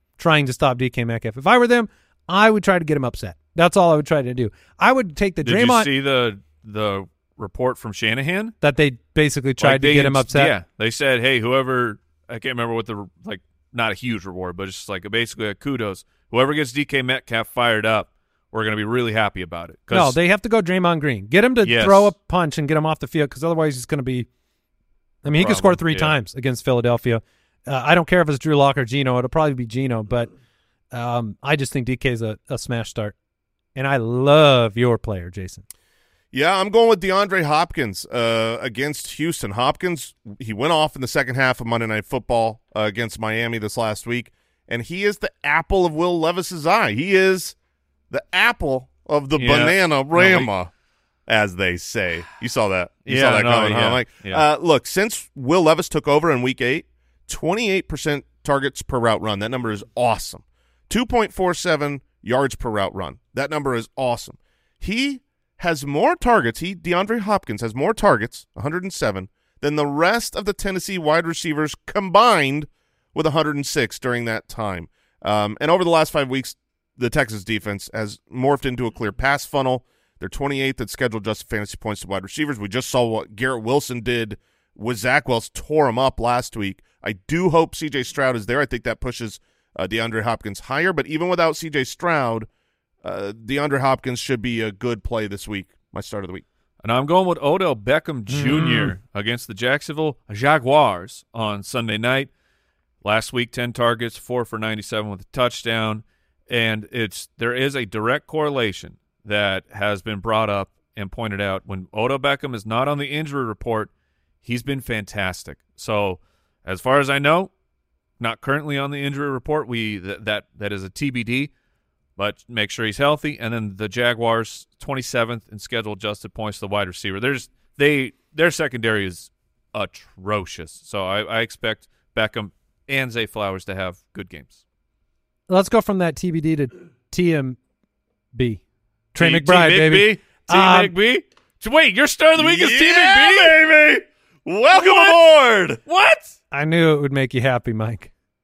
trying to stop DK Metcalf. If I were them, I would try to get him upset. That's all I would try to do. I would take the Did Draymond you see the the report from Shanahan? that they basically tried Like, to get him upset. Yeah, they said, "Hey, whoever I can't remember what the like not a huge reward, but just like a, basically a kudos. Whoever gets DK Metcalf fired up, we're going to be really happy about it." No, they have to go Draymond Green. Get him to Yes. throw a punch and get him off the field because otherwise he's going to be. I mean, he could score three yeah. times against Philadelphia. Uh, I don't care if it's Drew Lock or Gino. It'll probably be Gino, but um, I just think DK is a, a smash start. And I love your player, Jason. Yeah, I'm going with DeAndre Hopkins uh, against Houston. Hopkins, he went off in the second half of Monday Night Football uh, against Miami this last week, and he is the apple of Will Levis's eye. He is the apple of the Yeah. banana No, rama, as they say. You saw that. You saw Yeah, that no, coming, huh? Like, yeah. uh, look, since Will Levis took over in Week Eight, 28% targets per route run. That number is awesome. 2.47 yards per route run. That number is awesome. He has more targets. He DeAndre Hopkins has more targets, 107, than the rest of the Tennessee wide receivers combined with 106 during that time. Um, and over the last five weeks, the Texas defense has morphed into a clear pass funnel. They're 28th at scheduled just fantasy points to wide receivers. We just saw what Garrett Wilson did with Zach Wells, tore him up last week. I do hope C.J. Stroud is there. I think that pushes uh, DeAndre Hopkins higher. But even without C.J. Stroud, uh, DeAndre Hopkins should be a good play this week. My start of the week. And I'm going with Odell Beckham Jr. against the Jacksonville Jaguars on Sunday night. Last week, 10 targets, 4 for 97 with a touchdown. And it's there is a direct correlation that has been brought up and pointed out. When Odell Beckham is not on the injury report, he's been fantastic. So, as far as I know, not currently on the injury report. We th- that that is a TBD but make sure he's healthy. And then the Jaguars, 27th in schedule adjusted points to the wide receiver. There's they their secondary is atrocious. So I, I expect Beckham and Zay Flowers to have good games. Let's go from that TBD to TMB. Trey T- McBride, T- baby. T. Um? So Wait, your star of the week is T. Yeah, McBee? baby. Welcome What? aboard. What? I knew it would make you happy, Mike.